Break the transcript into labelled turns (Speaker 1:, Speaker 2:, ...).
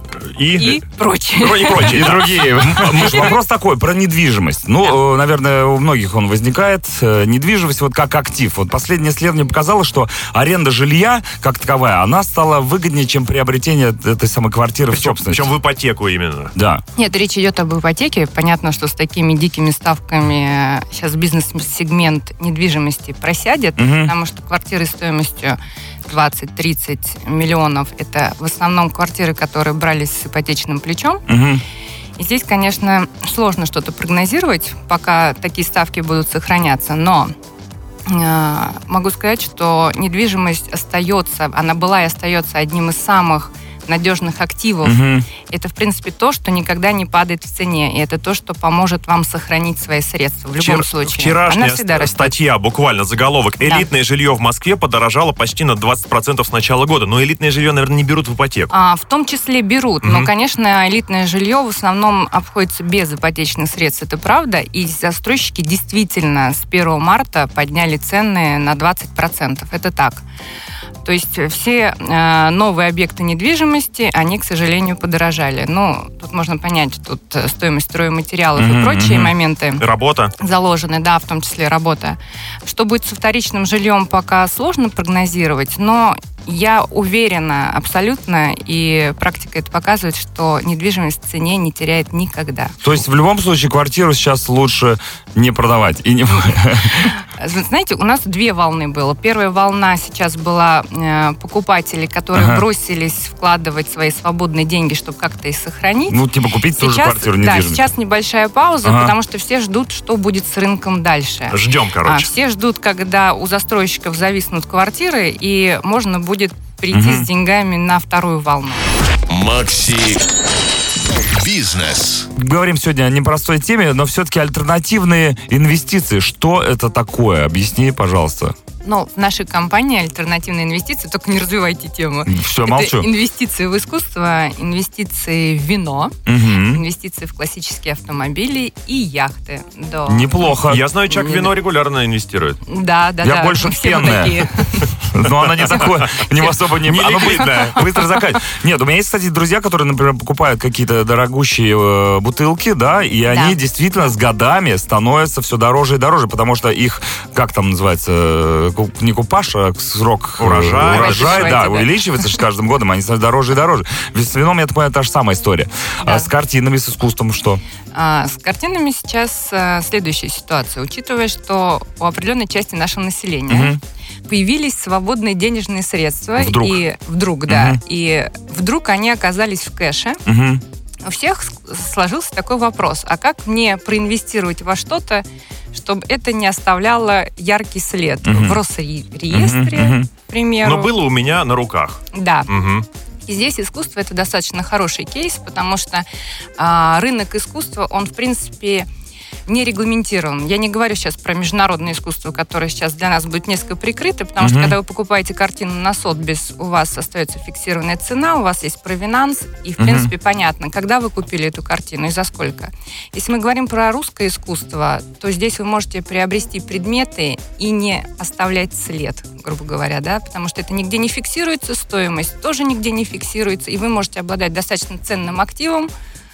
Speaker 1: И...
Speaker 2: и прочие.
Speaker 1: Про- и
Speaker 3: Ну, И
Speaker 1: прочее.
Speaker 3: другие. М, Вопрос такой, про недвижимость. Ну, э, наверное, у многих он возникает. Э, Недвижимость вот как актив. Вот последнее исследование показало, что аренда жилья, как таковая, она стала выгоднее, чем приобретение этой самой квартиры в
Speaker 1: Причем,
Speaker 3: собственности.
Speaker 1: причем в ипотеку именно.
Speaker 3: Да.
Speaker 2: Нет, речь идет об ипотеке. Понятно, что с такими дикими ставками э, сейчас бизнес-сегмент недвижимости просядет,
Speaker 3: Мгм.
Speaker 2: потому что квартиры стоимостью 20-30 миллионов – это в основном квартиры, которые брались с ипотечным плечом.
Speaker 3: Мгм.
Speaker 2: И здесь, конечно, сложно что-то прогнозировать, пока такие ставки будут сохраняться, но э, могу сказать, что недвижимость остается, она была и остается одним из самых надежных активов
Speaker 3: Мгм.
Speaker 2: это, в принципе, то, что никогда не падает в цене. И это то, что поможет вам сохранить свои средства в любом
Speaker 1: Вчер-
Speaker 2: случае.
Speaker 1: Вчерашняя
Speaker 2: Она всегда
Speaker 1: ст-
Speaker 2: растет.
Speaker 1: статья, буквально заголовок.
Speaker 2: Да.
Speaker 1: Элитное жилье в Москве подорожало почти на 20% с начала года. Но элитное жилье, наверное, не берут в ипотеку.
Speaker 2: А, в том числе берут,
Speaker 1: Мгм.
Speaker 2: но, конечно, элитное жилье в основном обходится без ипотечных средств, это правда. И застройщики действительно с 1 марта подняли цены на 20%, это так. То есть все э, новые объекты недвижимости, они, к сожалению, подорожали. Ну, тут можно понять, тут э, стоимость стройматериалов
Speaker 3: Мгм,
Speaker 2: и прочие
Speaker 3: мгм.
Speaker 2: моменты.
Speaker 1: Работа.
Speaker 2: заложены, да, в том числе работа. Что будет со вторичным жильем, пока сложно прогнозировать, но я уверена абсолютно, и практика это показывает, что недвижимость в цене не теряет никогда.
Speaker 3: То есть в любом случае квартиру сейчас лучше не продавать. И не...
Speaker 2: Зн- Знаете, у нас две волны было. Первая волна сейчас была э, покупателей, которые
Speaker 3: Ага.
Speaker 2: бросились вкладывать свои свободные деньги, чтобы как-то их сохранить.
Speaker 3: Ну, типа купить тоже
Speaker 2: Сейчас,
Speaker 3: квартиру
Speaker 2: да,
Speaker 3: недвижимость.
Speaker 2: сейчас небольшая пауза,
Speaker 3: Ага.
Speaker 2: потому что все ждут, что будет с рынком дальше.
Speaker 1: Ждем,
Speaker 2: А,
Speaker 1: короче.
Speaker 2: все ждут, когда у застройщиков зависнут квартиры, и можно будет прийти
Speaker 3: Мгм.
Speaker 2: с деньгами на вторую волну.
Speaker 4: Макси Бизнес.
Speaker 3: Говорим сегодня о непростой теме, но все-таки альтернативные инвестиции. Что это такое? Объясни, пожалуйста.
Speaker 2: Но в нашей компании альтернативные инвестиции, только не развивайте тему.
Speaker 3: Все,
Speaker 2: Это
Speaker 3: молчу.
Speaker 2: инвестиции в искусство, инвестиции в вино,
Speaker 3: Мгм.
Speaker 2: инвестиции в классические автомобили и яхты. Да.
Speaker 3: Неплохо.
Speaker 1: Я знаю, Чак в вино регулярно инвестирует.
Speaker 2: Да, да,
Speaker 3: Я
Speaker 2: да.
Speaker 3: больше в
Speaker 2: все мы
Speaker 3: пенное.
Speaker 2: такие.
Speaker 3: Но она не такое, не особо не...
Speaker 1: Не
Speaker 3: Она
Speaker 1: ликвидная.
Speaker 3: быстро, быстро заканчивает. Нет, у меня есть, кстати, друзья, которые, например, покупают какие-то дорогущие э, бутылки, да, и они действительно с годами становятся все дороже и дороже, потому что их, как там называется, э, куп- не купаж, а срок э,
Speaker 1: Урожай.
Speaker 3: урожай да,
Speaker 2: Урожай, да.
Speaker 3: увеличивается с каждым годом, они становятся дороже и дороже. Ведь С вином, я так понимаю, та же самая история.
Speaker 2: Да.
Speaker 3: А с картинами, с искусством что?
Speaker 2: А, С картинами сейчас а, следующая ситуация. Учитывая, что у определенной части нашего населения появились свободные денежные средства.
Speaker 3: Вдруг.
Speaker 2: И вдруг, да.
Speaker 3: Мгм.
Speaker 2: И вдруг они оказались в кэше.
Speaker 3: Мгм.
Speaker 2: У всех с- сложился такой вопрос. А как мне проинвестировать во что-то, чтобы это не оставляло яркий след
Speaker 3: Мгм.
Speaker 2: в Росреестре,
Speaker 3: Мгм, Ну, мгм.
Speaker 2: к примеру?
Speaker 1: Но было у меня на руках.
Speaker 2: Да.
Speaker 1: Мгм.
Speaker 2: И здесь искусство это достаточно хороший кейс, потому что а, рынок искусства, он в принципе не регламентирован. Я не говорю сейчас про международное искусство, которое сейчас для нас будет несколько прикрыто, потому что
Speaker 3: Мгм.
Speaker 2: когда вы покупаете картину на Сотбис, у вас остается фиксированная цена, у вас есть провинанс, и в
Speaker 3: Мгм.
Speaker 2: принципе понятно, когда вы купили эту картину и за сколько. Если мы говорим про русское искусство, то здесь вы можете приобрести предметы и не оставлять след, грубо говоря, да, потому что это нигде не фиксируется, стоимость тоже нигде не фиксируется, и вы можете обладать достаточно ценным активом,